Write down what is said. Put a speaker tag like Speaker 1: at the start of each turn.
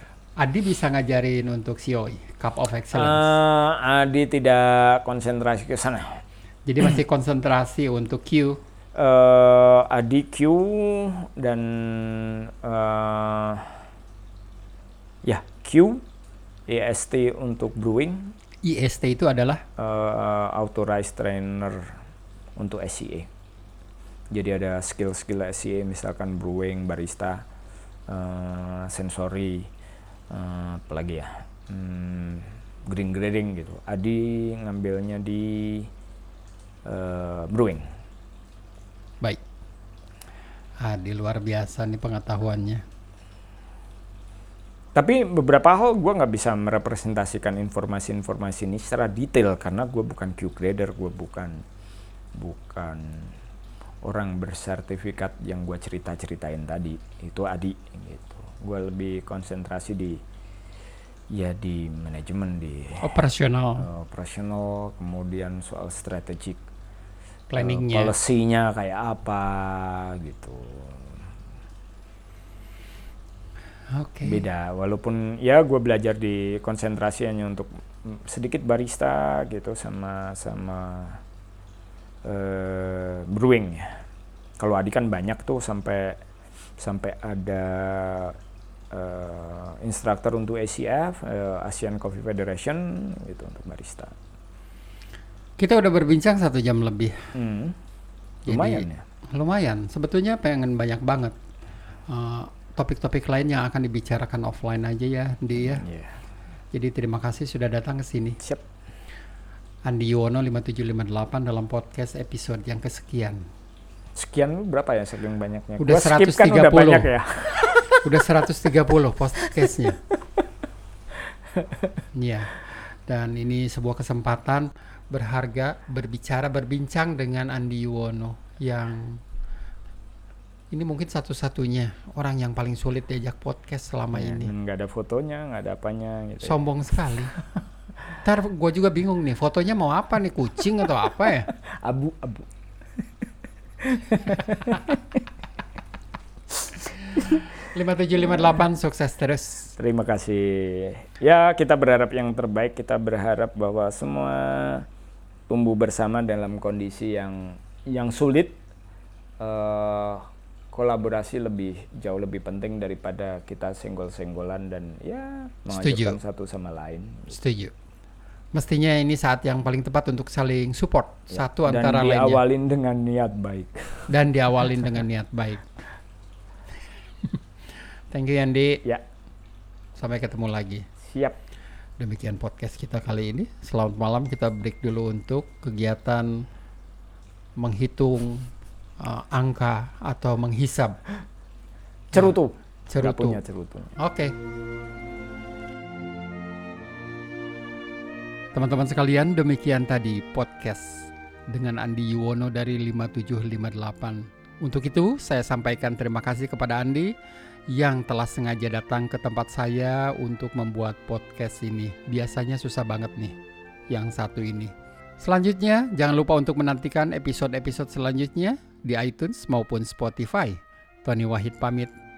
Speaker 1: Adi bisa ngajarin untuk COE, Cup of Excellence.
Speaker 2: Eh, Adi tidak konsentrasi ke sana.
Speaker 1: Jadi masih konsentrasi untuk Q.
Speaker 2: eh Adi Q dan eh ya Q EST untuk brewing
Speaker 1: IST itu adalah
Speaker 2: eh, authorized trainer untuk SCA. Jadi ada skill-skill SCA misalkan brewing, barista, eh, sensory, eh, apalagi ya, hmm, green grading gitu. Adi ngambilnya di eh, brewing.
Speaker 1: baik. Adi luar biasa nih pengetahuannya.
Speaker 2: Tapi beberapa hal gue nggak bisa merepresentasikan informasi-informasi ini secara detail karena gue bukan Q grader, gue bukan bukan orang bersertifikat yang gue cerita-ceritain tadi. Itu Adi gitu. Gue lebih konsentrasi di ya di manajemen di
Speaker 1: Operasional
Speaker 2: eh, operasional, kemudian soal strategik eh,
Speaker 1: planningnya.
Speaker 2: policy-nya kayak apa gitu.
Speaker 1: Oke.
Speaker 2: beda walaupun ya gue belajar di konsentrasi hanya untuk mm, sedikit barista gitu sama sama eh, brewing ya kalau Adi kan banyak tuh sampai sampai ada eh, instruktur untuk ACF eh, Asian Coffee Federation gitu untuk barista
Speaker 1: Kita udah berbincang satu jam lebih.
Speaker 2: Hmm,
Speaker 1: Jadi-
Speaker 2: lumayan ya
Speaker 1: Lumayan. Sebetulnya pengen banyak banget uh, topik-topik lain yang akan dibicarakan offline aja ya, Di ya.
Speaker 2: Iya.
Speaker 1: Jadi terima kasih sudah datang ke sini.
Speaker 2: siap
Speaker 1: Andi Yuwono 5758 dalam podcast episode yang kesekian.
Speaker 2: sekian berapa ya saking banyaknya
Speaker 1: Udah
Speaker 2: Gua skip kan udah
Speaker 1: 130.
Speaker 2: banyak ya
Speaker 1: Udah 130 podcastnya. Iya. Dan ini sebuah kesempatan berharga berbicara berbincang dengan Andi Yuwono yang ini mungkin satu-satunya orang yang paling sulit diajak podcast selama
Speaker 2: Iya,
Speaker 1: ini.
Speaker 2: nggak ada fotonya nggak ada apanya gitu ya.
Speaker 1: Sombong sekali. Ntar gue juga bingung nih, fotonya mau apa nih, kucing atau apa ya?
Speaker 2: abu abu
Speaker 1: 5758 sukses terus.
Speaker 2: Terima kasih. Ya, kita berharap yang terbaik. Kita berharap bahwa semua tumbuh bersama dalam kondisi yang yang sulit. Eh, kolaborasi lebih jauh lebih penting daripada kita senggol-senggolan dan ya mengajukan satu sama lain.
Speaker 1: Setuju. Mestinya ini saat yang paling tepat untuk saling support satu
Speaker 2: dan
Speaker 1: antara lainnya
Speaker 2: diawalin dengan niat baik.
Speaker 1: dan diawalin dengan niat baik. Thank you Yandi.
Speaker 2: Ya,
Speaker 1: Sampai ketemu lagi.
Speaker 2: siap.
Speaker 1: Demikian podcast kita kali ini. Selamat malam. Kita break dulu untuk kegiatan menghitung uh, angka atau menghisap.
Speaker 2: Cerutu.
Speaker 1: Cerutu.
Speaker 2: Nggak punya cerutu.
Speaker 1: Oke. Teman-teman sekalian, demikian tadi podcast dengan Andi Yuwono dari 5758 Untuk itu, saya sampaikan terima kasih kepada Andi yang telah sengaja datang ke tempat saya untuk membuat podcast ini. Biasanya susah banget nih, yang satu ini. Selanjutnya, jangan lupa untuk menantikan episode-episode selanjutnya di iTunes maupun Spotify. Tony Wahid pamit,